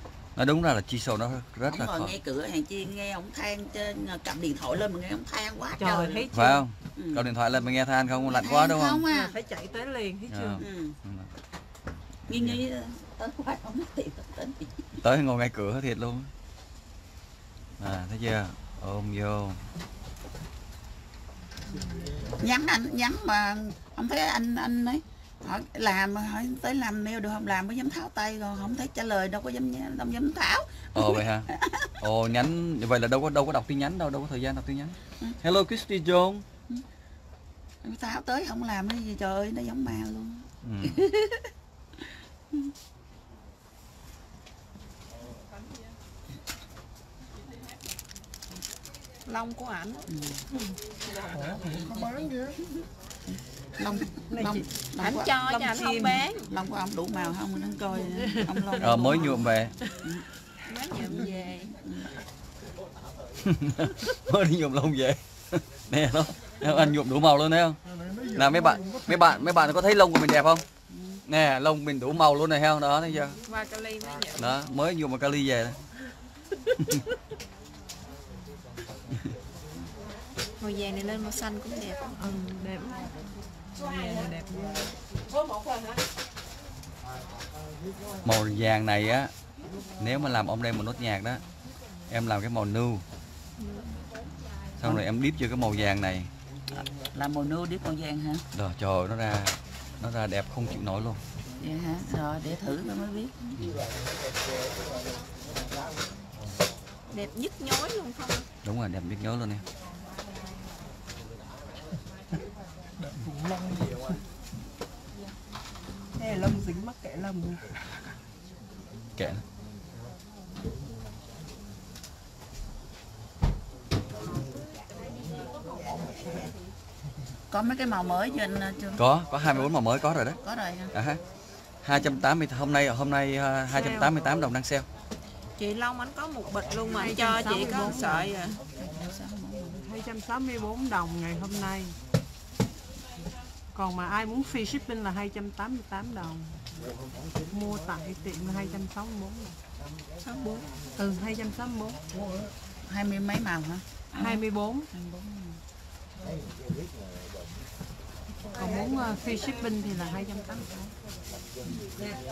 Nó đúng ra là chi sầu nó rất Ông là khó. nghe cửa hàng chi nghe ông than trên cầm điện thoại lên mà nghe ông than quá Trời trời. thấy Phải chưa? không? Ừ. Cầm điện thoại lên mình nghe than không? Lạnh quá đúng không? Không à. phải chạy tới liền thấy chưa? Ờ. Ừ. Nghi nghi tới qua không biết tiền tới tiền. tới ngồi ngay cửa thiệt luôn à thấy chưa ôm vô Nhắn anh nhắn mà không thấy anh anh ấy hỏi làm hỏi tới làm nêu được không? Làm mới dám tháo tay rồi không thấy trả lời đâu có dám đâu dám tháo. Ồ vậy hả? Ồ nhắn vậy là đâu có đâu có đọc tin nhắn đâu đâu có thời gian đọc tin nhắn. Hello Christy John tháo tới không làm cái gì trời ơi nó giống ma luôn. Ừ. lông của ảnh. Có bán kìa. Lông lông ảnh cho lông chim. không bán. Lông của ông đủ màu không? Mình coi ông lông ờ, mới nhuộm về. Mới nhận về. Mới đi nhuộm lông về. Nè nó anh nhuộm đủ màu luôn thấy không? Là mấy bạn mấy bạn mấy bạn có thấy lông của mình đẹp không? Nè lông mình đủ màu luôn này không? Đó thấy chưa? Đó mới nhuộm một kali về. Màu vàng này lên màu xanh cũng đẹp. Ừ, đẹp. Đẹp. màu vàng này á nếu mà làm ông đây một nốt nhạc đó em làm cái màu nu. Xong rồi em điếp vô cái màu vàng này. Làm màu nâu điếp màu vàng hả? Rồi trời ơi, nó ra nó ra đẹp không chịu nổi luôn. Vậy hả? Rồi để thử tôi mới biết. Đẹp nhức nhối luôn không? Đúng rồi đẹp biết nhớ luôn em Cũng lông gì vậy? Thế là lông dính mắc kệ lông kệ nó. có mấy cái màu mới trên trên có có 24 màu mới có rồi đó có rồi à, ha. 280 hôm nay hôm nay uh, 288 đồng đang sale chị Long ảnh có một bịch luôn mà anh cho chị có sợi à 264 đồng ngày hôm nay. Còn mà ai muốn free shipping là 288 đồng. Mua tại tiệm là 264 đồng. 64 Ừ, 264. hai mươi mấy màu hả 24. Còn muốn uh, free shipping thì là 288.